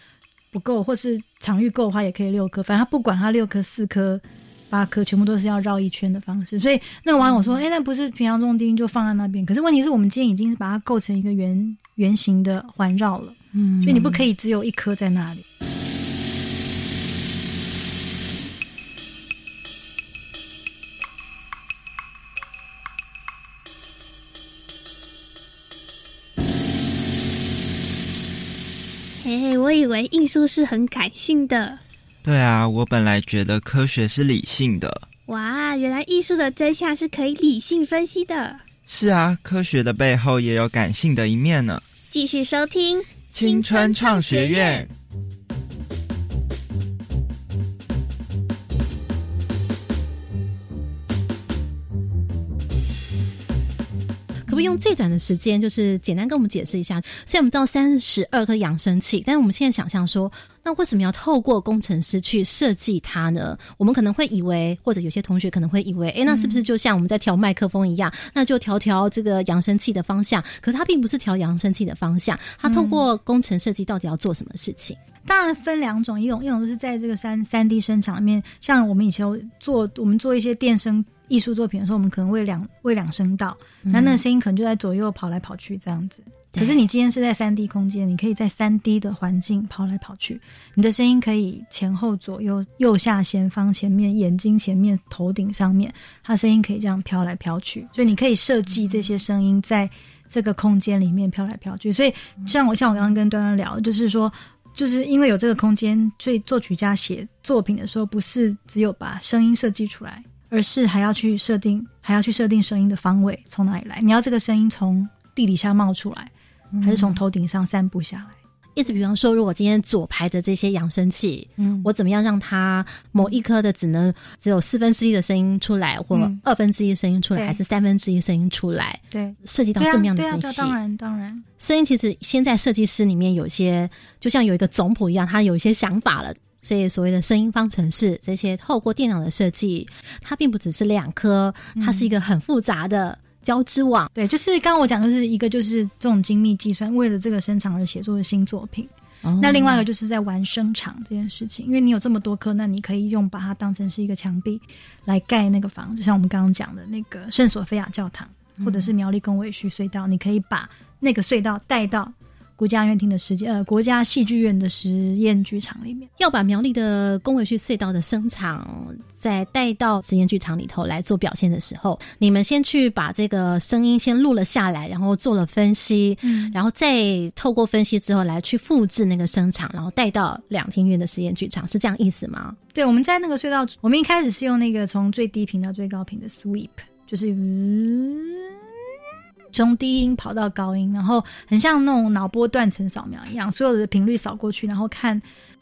不够或是场域够的话，也可以六颗。反正它不管它六颗、四颗、八颗，全部都是要绕一圈的方式。所以那个网友说：“哎、那不是平常重低音就放在那边？可是问题是我们今天已经是把它构成一个圆圆形的环绕了，嗯所以你不可以只有一颗在那里。我以为艺术是很感性的，对啊，我本来觉得科学是理性的。哇，原来艺术的真相是可以理性分析的。是啊，科学的背后也有感性的一面呢。继续收听青春创学院。不可以用最短的时间，就是简单跟我们解释一下？虽然我们知道三十二颗扬声器，但是我们现在想象说，那为什么要透过工程师去设计它呢？我们可能会以为，或者有些同学可能会以为，诶，那是不是就像我们在调麦克风一样，那就调调这个扬声器的方向？可它并不是调扬声器的方向，它透过工程设计到底要做什么事情？当然分两种，一种一种是在这个三三 D 声场里面，像我们以前做我们做一些电声艺术作品的时候，我们可能为两为两声道，那那个声音可能就在左右跑来跑去这样子。可是你今天是在三 D 空间，你可以在三 D 的环境跑来跑去，你的声音可以前后左右、右下、前方、前面、眼睛前面、头顶上面，它声音可以这样飘来飘去，所以你可以设计这些声音在这个空间里面飘来飘去。所以像我像我刚刚跟端端聊，就是说。就是因为有这个空间，所以作曲家写作品的时候，不是只有把声音设计出来，而是还要去设定，还要去设定声音的方位从哪里来。你要这个声音从地底下冒出来，还是从头顶上散布下来？意思比方说，如果今天左排的这些扬声器，嗯，我怎么样让它某一颗的只能只有四分之一的声音出来，或二分之一声音出来，还是三分之一声音出来？对，涉及到这么样的精细。当然，当然，声音其实现在设计师里面有些，就像有一个总谱一样，他有一些想法了。所以所谓的声音方程式，这些透过电脑的设计，它并不只是两颗，它是一个很复杂的。交织网，对，就是刚刚我讲的是一个，就是这种精密计算，为了这个声场而写作的新作品。那另外一个就是在玩声场这件事情，因为你有这么多颗，那你可以用把它当成是一个墙壁来盖那个房就，像我们刚刚讲的那个圣索菲亚教堂，或者是苗栗公委区隧道，你可以把那个隧道带到。国家音乐厅的时间，呃，国家戏剧院的实验剧场里面，要把苗栗的公维区隧道的声场再带到实验剧场里头来做表现的时候，你们先去把这个声音先录了下来，然后做了分析，嗯，然后再透过分析之后来去复制那个声场，然后带到两厅院的实验剧场，是这样意思吗？对，我们在那个隧道，我们一开始是用那个从最低频到最高频的 sweep，就是嗯。从低音跑到高音，然后很像那种脑波断层扫描一样，所有的频率扫过去，然后看